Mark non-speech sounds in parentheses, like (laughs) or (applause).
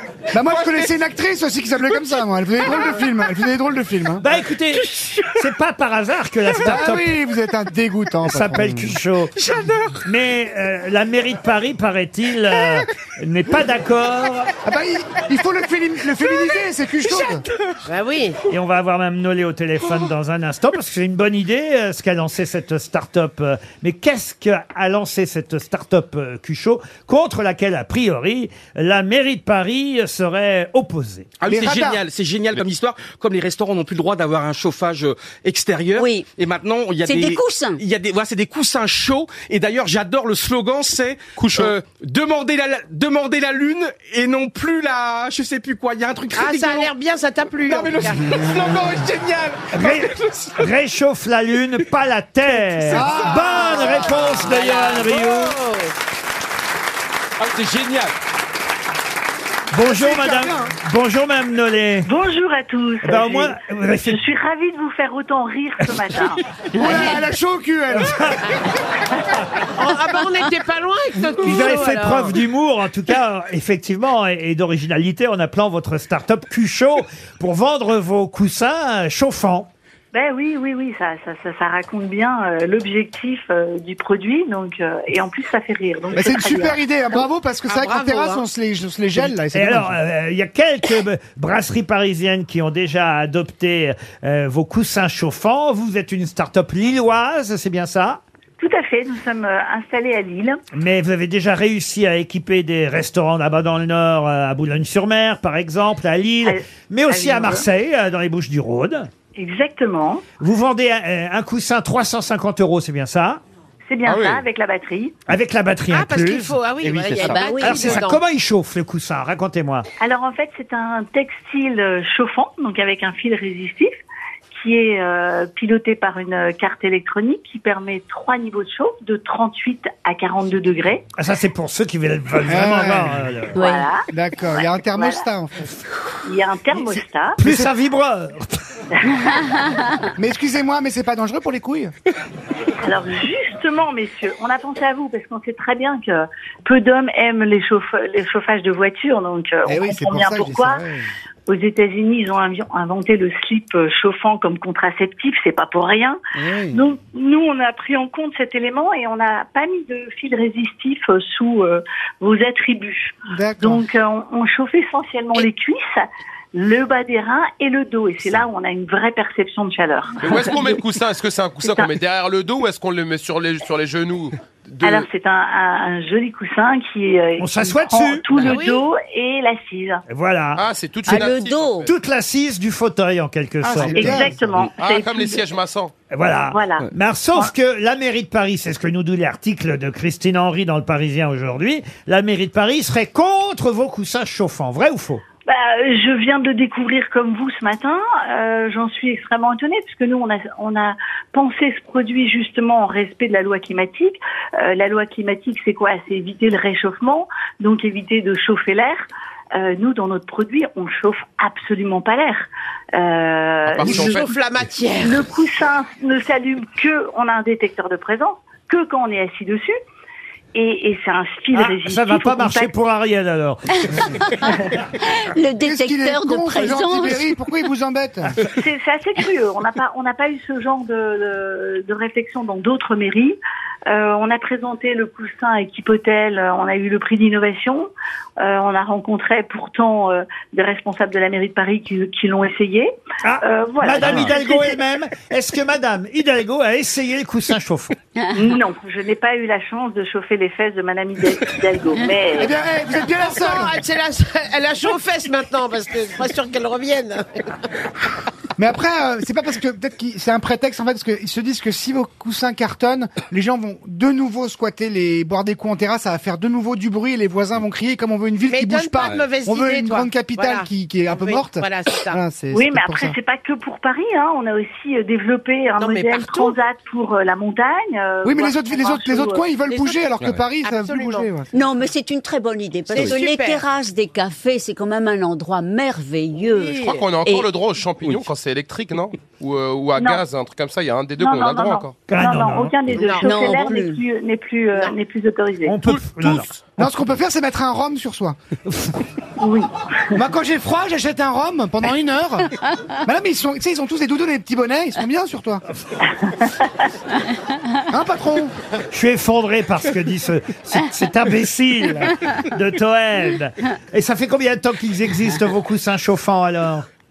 Bah, moi, je connaissais une actrice aussi qui s'appelait comme ça, moi. Elle faisait des drôles de films. Elle faisait des drôles de films. hein. Bah écoutez, c'est pas par hasard que la Ah start-up oui, vous êtes un dégoûtant. patron. s'appelle Cuchot. J'adore. Mais euh, la mairie de Paris, paraît-il, euh, n'est pas d'accord. Ah bah, il, il faut le, félim- le féminiser, c'est plus chaude. Bah oui Et on va avoir même Nolé au téléphone dans un instant parce que c'est une bonne idée euh, ce qu'a lancé cette start-up. euh. Mais qu'est-ce qu'a lancé cette start-up euh, Cuchot contre laquelle, a priori, la mairie de Paris serait opposée Ah oui, Les c'est radars. génial, c'est génial comme histoire. Comme les restaurants n'ont plus le droit d'avoir un chauffage euh, extérieur. Oui. Et maintenant, il y a C'est des, des coussins. Il y a des, voilà, c'est des coussins chauds. Et d'ailleurs, j'adore le slogan, c'est euh, demandez la, la- demandez la lune et non plus la, je sais plus quoi. Il y a un truc. Ah, très ça a (laughs) dégueulasse. l'air bien, ça t'a plu Non en mais le, tout le cas. slogan est génial. Ré- Réchauffe la lune, pas la terre. Bonne réponse de Yann Rioux. Oh, Ah, c'est génial. Bonjour C'est madame. carré, hein. Bonjour madame Nolé. Bonjour à tous. Ben, au Je- moins, vous avez fait- je suis ravie de vous faire autant rire ce matin. Voilà, elle a chaud au cul, elle. Oh, ah bah on n'était pas loin avec notre Vous couteau, avez fait alors. preuve d'humour, en tout cas, euh, effectivement, et, et d'originalité en appelant votre start-up Cuchot pour vendre vos coussins euh, chauffants. ben oui, oui, oui, ça, ça, ça, ça raconte bien euh, l'objectif euh, du produit, donc euh, et en plus ça fait rire. Donc Bah, c'est une très super bien. idée, hein. bravo, parce que c'est Ah, vrai qu'en bravo, terrasse, hein. on, se les, on se les gèle, là. et c'est Et dommage. alors, euh, il y a quelques euh, brasseries parisiennes qui ont déjà adopté euh, vos coussins chauffants. Vous êtes une start-up lilloise, c'est bien ça Tout à fait. Nous sommes euh, installés à Lille. Mais vous avez déjà réussi à équiper des restaurants là-bas dans le Nord, euh, à Boulogne-sur-Mer, par exemple, à Lille, À- mais aussi Lille, à ouais. Marseille, euh, dans les Bouches-du-Rhône. Exactement. Vous vendez euh, un coussin 350 euros, c'est bien ça C'est bien Ah oui. ça, avec la batterie. Avec la batterie Ah, parce incluse. qu'il faut, ah oui, Eh oui, bah, c'est il y a ça. pas Bah oui, de Alors c'est ça, dedans. comment il chauffe le coussin Racontez-moi. Alors en fait, c'est un textile euh, chauffant, donc avec un fil résistif, qui est euh, piloté par une euh, carte électronique qui permet trois niveaux de chauffe, de 38 à 42 degrés. Ah, ça c'est pour ceux qui veulent veulent vraiment Ah, Ouais. voir, euh, le- Voilà. D'accord, il y a un thermostat, en fait. Il y a un thermostat. Plus un vibreur. Mais excusez-moi, mais c'est pas dangereux pour les couilles Alors justement, messieurs, on a pensé à vous parce qu'on sait très bien que peu d'hommes aiment les, chauffe- les chauffages de voitures, donc euh, Eh on oui, c'est comprend pour ça bien que je dis pourquoi. ça. ouais. Aux États-Unis, ils ont invi- inventé le slip euh, chauffant comme contraceptif, c'est pas pour rien. Oui. Donc nous, on a pris en compte cet élément et on n'a pas mis de fil résistif euh, sous euh, vos attributs. D'accord. Donc euh, on, on chauffe essentiellement les cuisses, le bas des reins et le dos, et c'est là où on a une vraie perception de chaleur. Mais où est-ce qu'on met le coussin Est-ce que c'est un coussin Putain. qu'on met derrière le dos ou est-ce qu'on le met sur les, sur les genoux de- Alors c'est un, un- un joli coussin qui, euh, On qui s'assoit prend dessus. tout Bah le oui. dos et l'assise. Voilà. Ah, c'est toute Ah, une le assise, dos. en fait. Toute l'assise du fauteuil en quelque Ah, sorte. c'est bien. Exactement. Ah, C'est comme les tout- sièges massants. Voilà. Voilà. Mais alors, sauf que la mairie de Paris, c'est ce que nous dit l'article de Christine Henry dans le Parisien aujourd'hui, la mairie de Paris serait contre vos coussins chauffants. Vrai ou faux Bah, je viens de découvrir comme vous ce matin. Euh, J'en suis extrêmement étonnée puisque nous on a on a pensé ce produit justement en respect de la loi climatique. Euh, la loi climatique, c'est quoi C'est éviter le réchauffement, donc éviter de chauffer l'air. Euh, nous, dans notre produit, on chauffe absolument pas l'air. Euh, part si on Il fait- chauffe la matière. Le coussin ne s'allume que, on a un détecteur de présence, que quand on est assis dessus. Et, et c'est un fil Ah, résistif. Ça va pas au marcher contact. pour Ariel alors. Le Qu'est-ce qu'il est détecteur de con, ce Jean présence. Tibéri, Pourquoi il vous embête C'est c'est assez curieux. On n'a pas, on n'a pas eu ce genre de, de, de réflexion dans d'autres mairies. Euh, on a présenté le coussin équipe hôtel. euh, On a eu le prix d'innovation. Euh, on a rencontré pourtant euh, des responsables de la mairie de Paris qui, qui l'ont essayé. Ah, Euh, voilà. Madame Hidalgo elle-même, est-ce que Madame Hidalgo a essayé le coussin chauffant Non, je n'ai pas eu la chance de chauffer les fesses de Madame (laughs) Hidalgo. Mais Eh bien, eh, vous êtes bien la seule Attends, elle, c'est la- elle a chaud aux fesses maintenant parce que je suis pas sûr qu'elle revienne. Mais après, euh, c'est pas parce que peut-être que c'est un prétexte en fait, parce qu'ils se disent que si vos coussins cartonnent, les gens vont de nouveau squatter les boire des coups en terrasse, ça va faire de nouveau du bruit et les voisins vont crier comme on veut une ville Mais qui donne bouge pas. pas de mauvaises on veut idées, une toi. grande capitale Voilà. qui, qui est un peu Oui, morte. Euh, voilà, c'est ça. Voilà, c'est- Oui, c'est mais peut-être pour après, ça. c'est pas que pour Paris. Hein. On a aussi euh, développé un Non, mais modèle partout. transat pour euh, la montagne. euh, Oui, mais les voir autres, les pour euh, un autres, les show, autres coins, ils veulent Les bouger, autres- alors que Ouais. Paris, ça veut plus Absolument. bouger. ouais. Non, mais c'est une très bonne idée parce C'est que les super. terrasses des cafés, c'est quand même un endroit merveilleux. Oui. Je crois qu'on a encore Et- le droit aux champignons quand c'est électrique, non ou, euh, ou à Non. gaz, un truc comme ça. Il y a un des deux Non, qu'on non, a le droit non, encore. euh, Ah, non, non, aucun des deux. Non. Non, Chauffer l'air non n'est plus. plus, n'est plus, euh, Non. n'est plus autorisé. On peut. non, non. Non, ce qu'on peut faire, c'est mettre un rhum sur soi. Oui. Moi, quand j'ai froid, j'achète un rhum pendant une heure. Bah non, mais ils sont, tu sais, ils ont tous des doudous, des petits bonnets, ils sont bien sur toi. Hein, patron Je suis effondré par ce que dit ce, ce- cet imbécile de Toed. Et ça fait combien de temps qu'ils existent, vos coussins chauffants, alors